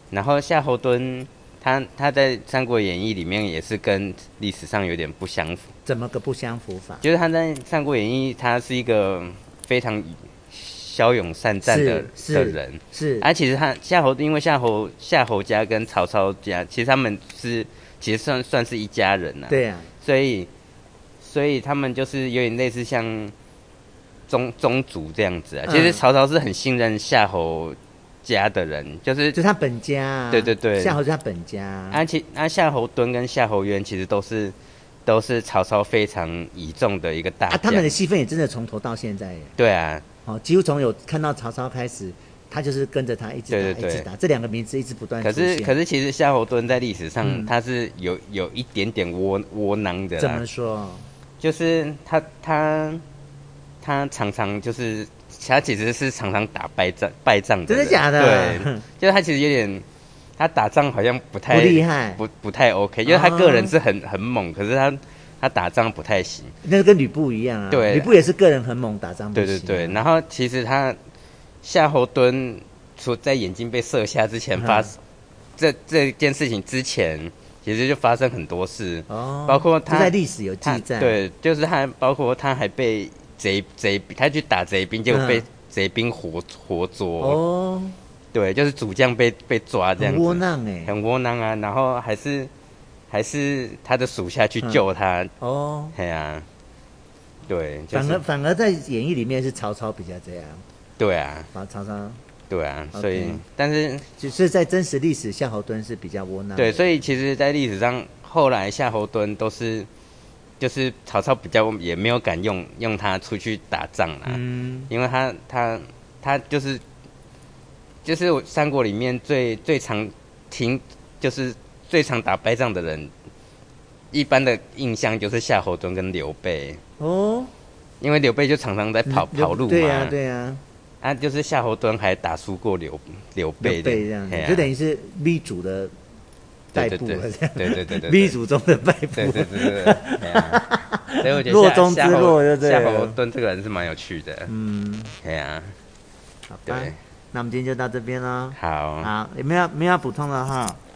然后夏侯惇，他他在《三国演义》里面也是跟历史上有点不相符，怎么个不相符法？就是他在《三国演义》他是一个非常骁勇善战的是是的人，是啊，其实他夏侯因为夏侯夏侯家跟曹操家，其实他们是其实算算是一家人呐、啊，对啊，所以所以他们就是有点类似像宗宗族这样子啊。嗯其实曹操是很信任夏侯家的人，就是就他本家啊，对对对哎夏侯是他本家啊，安其安夏侯惇跟夏侯渊其实都是都是曹操非常倚重的一个大啊将。他们的戏份也真的从头到现在耶，对啊，哦，几乎从有看到曹操开始，他就是跟着他一直打，对对对一直打，这两个名字一直不断出可是现。可是其实夏侯惇在历史上、嗯他是有有一点点窝窝囊的怎啦么，说？就是他他他常常就是他其实是常常打败仗败仗的真人，的假的？对，就是他其实有点他打仗好像不太不厉害啊不不太 OK，因为他个人是很、很猛，可是他他打仗不太行。那跟吕布一样啊，对吕布也是个人很猛，打仗不对行对啊对，然后其实他夏侯惇除在眼睛被射瞎之前嗯发、这这件事情之前，其实就发生很多事，哦，包括他就在历史有他记载，，对，就是他包括他还被贼贼他去打贼兵，结果被嗯贼兵活活捉，哦，对，就是主将被被抓这样很子，窝囊哎，很窝囊啊，然后还是还是他的属下去救他，哦，哎呀、啊，对，就反而是反而在演义里面是曹操比较这样，对啊，啊，曹操对啊， OK 所以但是就是在真实历史，夏侯惇是比较窝囊的。对，所以其实，在历史上后来夏侯惇都是就是曹操比较也没有敢用用他出去打仗啦，嗯，因为他他他就是就是我三国里面最最常听就是最常打败仗的人，一般的印象就是夏侯惇跟刘备，哦，因为刘备就常常在跑嗯刘跑路嘛，对呀、对呀、啊就是夏侯惇还打输过刘刘刘备的，备这样子嘿，啊就等于是 B 组的败对对部了对这样。对对对对 B 组中的败对部，对对 对对，哎呀所以我觉得弱夏中之夏侯弱就对夏了侯惇这个人是蛮有趣的，嗯，哎呀，好吧，对，嗯那我们今天就到这边了。好，好，有没有没有要补充了哈？